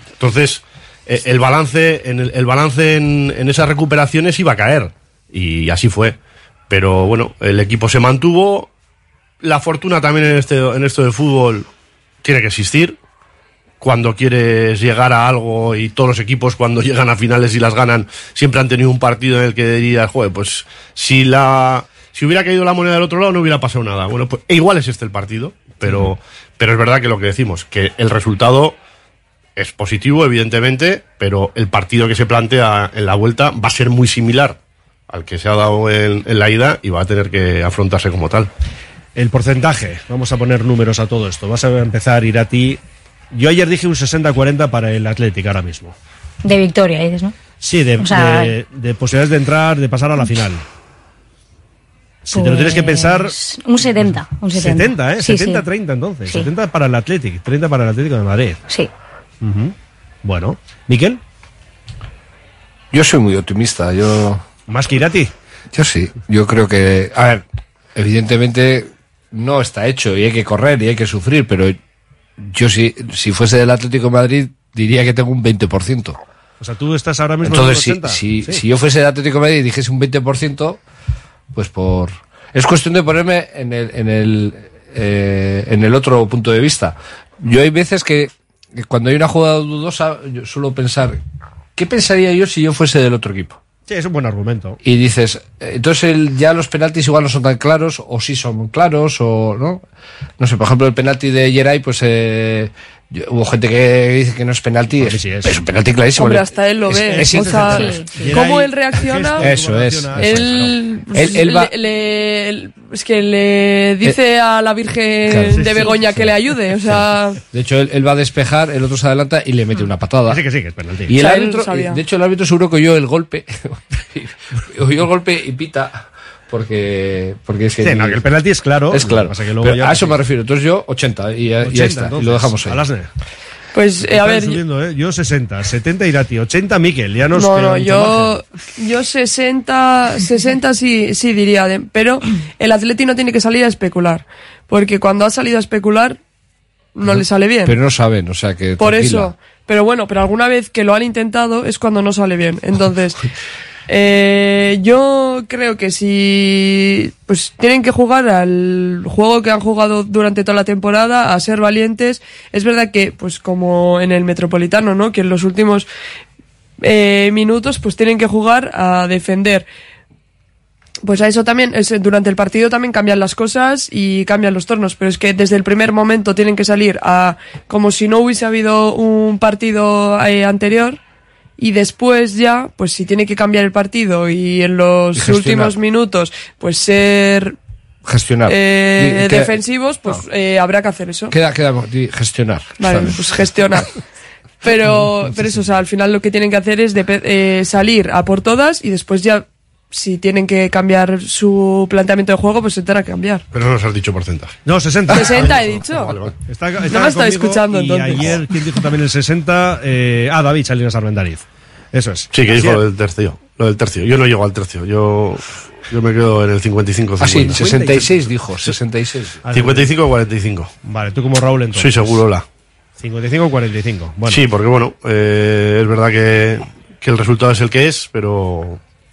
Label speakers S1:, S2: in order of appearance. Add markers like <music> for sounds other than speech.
S1: Entonces, eh, el balance, en el, el balance en, en esas recuperaciones iba a caer. Y así fue. Pero bueno, el equipo se mantuvo. La fortuna también en, este, en esto del fútbol tiene que existir. Cuando quieres llegar a algo y todos los equipos cuando <laughs> llegan a finales y las ganan, siempre han tenido un partido en el que dirías, joder, pues si la, si hubiera caído la moneda del otro lado no hubiera pasado nada. Bueno, pues e igual es este el partido, pero, pero es verdad que lo que decimos, que el resultado es positivo, evidentemente, pero el partido que se plantea en la vuelta va a ser muy similar al que se ha dado en, la ida y va a tener que afrontarse como tal.
S2: El porcentaje, vamos a poner números a todo esto. Vas a empezar, ir a ti. Yo ayer dije un 60-40 para el Atlético ahora mismo.
S3: De victoria, dices, ¿no?
S2: Sí, de,
S3: O sea-
S2: de- de posibilidades de entrar, de pasar a la final. Si te lo tienes que pensar,
S3: Pues, Un 70. Un 70,
S2: 70, ¿eh?
S3: Sí, sí.
S2: 70-30 entonces.
S3: Sí.
S2: 70 para el Atlético, 30 para el Atlético de Madrid.
S3: Sí.
S2: Ujú. Bueno, Miquel,
S4: Yo soy muy optimista. Yo.
S2: ¿Más que Irati?
S4: Yo sí. Yo creo que. A ver, evidentemente no está hecho y hay que correr y hay que sufrir, pero yo sí, si fuese del Atlético de Madrid, diría que tengo un 20%.
S2: O sea, tú estás ahora mismo
S4: Entonces,
S2: en
S4: si,
S2: el 80.
S4: si,
S2: Sí.
S4: si yo fuese del Atlético de Madrid y dijese un 20%, pues por. Es cuestión de ponerme en el, en el, eh, en el otro punto de vista. Yo hay veces que, que cuando hay una jugada dudosa, yo suelo pensar, ¿qué pensaría yo si yo fuese del otro equipo?
S2: Sí, es un buen argumento.
S4: Y dices, eh, entonces el- ya los penaltis igual no son tan claros, o sí son claros, o no. No sé, por ejemplo, el penalti de Geray, pues eh, yo- hubo gente que dice que no es penalti. es, es un penalti clarísimo.
S5: Hombre, hasta él lo
S4: es-
S5: ve.
S4: es
S5: o sea, cómo él reacciona. <laughs>
S4: Eso es. es,
S5: Él.
S4: Él- él va-
S5: le- le- es que le dice a la Virgen
S4: Claro, sí,
S5: de
S4: sí,
S5: Begoña
S4: sí.
S5: que le ayude. O sea,
S4: De hecho, él, él va a despejar, el otro se adelanta y le mete una patada.
S2: Sí, que sí, que es penalti.
S4: Y el
S5: O sea,
S4: árbitro, de hecho, el árbitro seguro que oyó el golpe. <laughs> oyó el golpe y pita. Porque, porque es que.
S2: Sí, no, que el penalti es claro.
S4: Es claro.
S2: que luego ya-
S4: a eso me refiero. Entonces yo, 80. Y, ya- y
S2: 80,
S4: ya está. y
S2: entonces,
S4: lo dejamos ahí.
S2: Alasne.
S5: pues eh, a ver.
S2: subiendo, ¿eh? Yo 60, 70 Irati, 80 Miquel. Ya nos
S5: No, no, yo, yo 60, 60 sí, sí diría, de- pero el Atleti no tiene que salir a especular, porque cuando ha salido a especular no le sale bien.
S4: Pero no saben, o sea que.
S5: Por
S4: tranquila.
S5: eso, pero bueno, pero alguna vez que lo han intentado es cuando no sale bien. Entonces, <laughs> eh, yo creo que si pues tienen que jugar al juego que han jugado durante toda la temporada, a ser valientes, es verdad que pues como en el Metropolitano, ¿no? Que en los últimos eh, minutos pues tienen que jugar a defender. Pues a eso también, es, durante el partido también cambian las cosas y cambian los tornos, pero es que desde el primer momento tienen que salir a como si no hubiese habido un partido eh, anterior y después ya, pues si tiene que cambiar el partido y en los
S4: Y
S5: últimos minutos, pues ser
S4: Gestionar.
S5: eh,
S4: queda-
S5: defensivos, pues eh, habrá que hacer eso.
S4: Queda, queda, gestionar.
S5: Vale,
S4: ¿sabes?
S5: pues gestionar. <laughs> Pero, pero eso, o sea, al final lo que tienen que hacer es depe- eh, salir a por todas y después ya, si tienen que cambiar su planteamiento de juego, pues se tendrá que cambiar.
S1: Pero no nos has dicho porcentaje.
S2: No, 60.
S5: 60 he dicho.
S2: Está,
S5: No
S2: está
S5: me estaba
S2: conmigo
S5: escuchando,
S2: y
S5: entonces.
S2: ayer, ¿quién dijo también el 60? Eh, ah, David Salinas Armendariz. Eso es.
S1: Sí, que dijo lo del tercio. Lo del tercio. Yo no llego al tercio. Yo, yo me quedo en el 55
S4: Ah, sí,
S1: 50.
S4: 66 dijo, 66.
S1: 55 45.
S2: Vale, tú como Raúl entonces.
S1: Soy seguro, la.
S2: 55 o 45. Bueno.
S1: Sí, porque bueno, eh, es verdad que, que el resultado es el que es, pero,